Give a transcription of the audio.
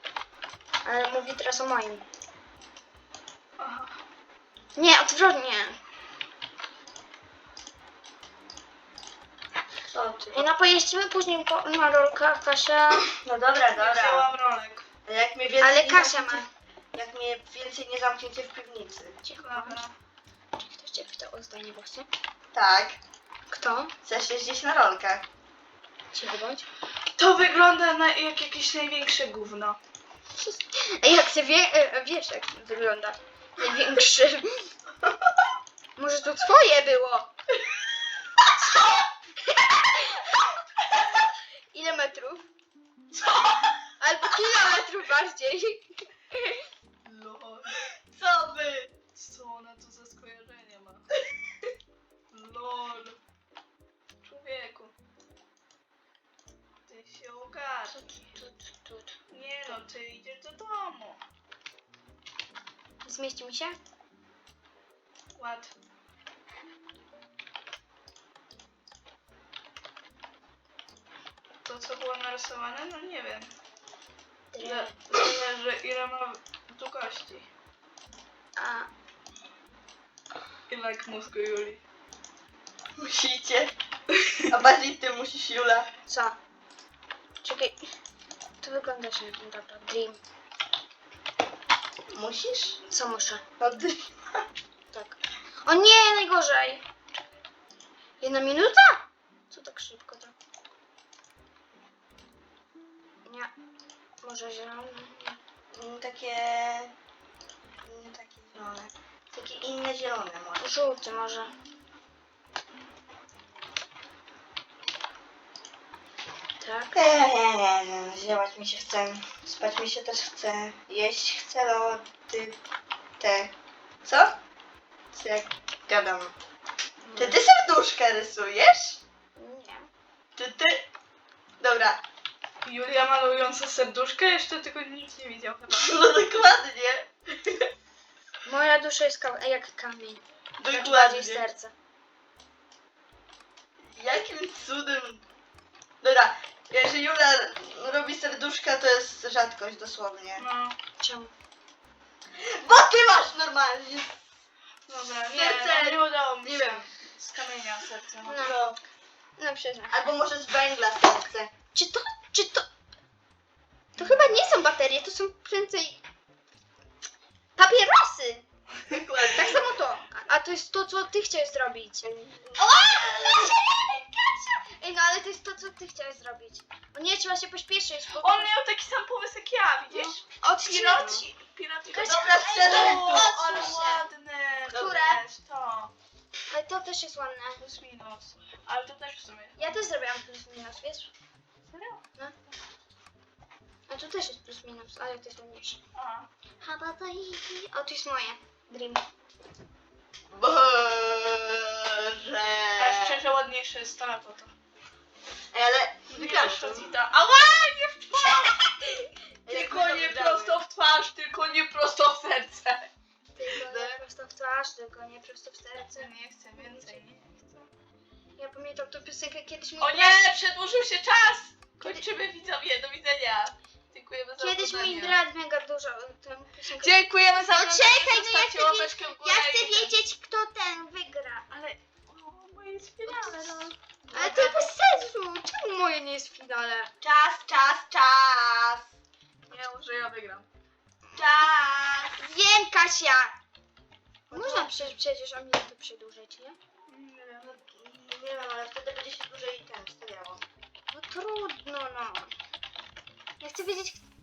Ale mówi teraz o moim. Aha. Nie, odwrotnie. Co ty? I no pojeździmy później po, na rolkach, Kasia. No dobra, dobra. Wzięłam rolek. A Jak mnie więcej Ale nie Kasia ma. Jak mnie więcej nie zamknięcie w piwnicy. Cicho, Dobra. Czy ktoś cię pytał o zdanie właśnie? Tak. Kto? Chcesz jeździć na rolkach. Cicho bądź. To wygląda na, jak jakieś największe gówno. Ej, jak ty wie, e, wiesz jak wygląda. Największy. Może to twoje było? Ile metrów? Albo kilometrów bardziej. Lol. Co wy? Co ona tu za skojarzenie ma? Lol. Człowieku. Ty się ogarnij. Nie no, ty idziesz do domu. Zmieści mi się? Ład. Co było narysowane? No nie wiem. Ile, zależy ile ma długości. A, I like mózgu Julii. Musicie. A bardziej ty musisz, Jula. co? Czekaj. To wygląda się na dobra. Dream. Musisz? Co muszę? No ty. Tak. O nie, najgorzej. Jedna minuta? Co tak szybko to? Nie. Może zielony? Nie. Mm, Takie... mm, Takie zielone. Takie inne zielone może. Żółty może. Tak. Ziełać mi się chce, spać mi się też chce, jeść chcę lody, te. Co? Co jak gadam? Czy ty serduszka rysujesz? Nie. Czy ty... Dobra, Julia malująca serduszkę, jeszcze tego nikt nie widział chyba. no dokładnie. Moja dusza jest ka- jak kamień. Znaczy Dokładnie. bardziej serce. Jakim cudem... Dobra, jeżeli Jula robi serduszka, to jest rzadkość dosłownie. No, Czemu? Bo ty masz normalnie. dobra, nie, Serce- no, nie udało mi nie się. wiem. Z kamienia serce. No. No, No. no przyznam. Albo może z węgla serce. Czy to, czy to... To chyba nie są baterie, to są prędzej... Papierosy! Dokładnie. Tak samo to. A, a to jest to, co ty chciałeś zrobić. Ej, no ale to jest to, co ty chciałeś zrobić. O nie, trzeba się pośpieszyć, bo... On miał taki sam pomysł jak ja, widzisz? Odcinać. Piloci. Piloci. Kasia, Dobra, strzelę. O, Odsuń ale się. ładne. To Które? to. Ale to też jest ładne. Plus minus. Ale to też w sumie. Ja też zrobiłam plus minus, wiesz? Serio? A tu też jest plus minus, ale to jest mniejsze. Aha. O, to jest moje. Dream. Boże. A szczerze ładniejsze jest to na to. Ej, ale wiesz, to. Rosita. Ała, nie w twarz! Tylko nie prosto w twarz, tylko nie prosto w serce. Tylko nie prosto w twarz, tylko nie prosto w serce. Nie chcę więcej, nie chcę. Ja pamiętam tą piosenkę kiedyś mi... O nie, przedłużył się czas! Kończymy widzowie, do widzenia. Dziękujemy za Kiedyś mój oglądanie. brat mega dużo piosenkę... Dziękujemy za No oglądanie. czekaj, no ja Zostawcie chcę łapeczkę w górę Ja chcę i- wiedzieć, kto ten wygra. Ale... O, moje jest w finale, no. Ale to bez sensu. Czemu moje nie jest w finale? Czas, czas, czas. Nie, może ja wygram. Czas. Wiem, Kasia. Można przecież, przecież o minutę przedłużyć, nie? No, nie wiem, ale wtedy będzie się dłużej ten stawiało. No trudno, no. Ja chcę wiedzieć...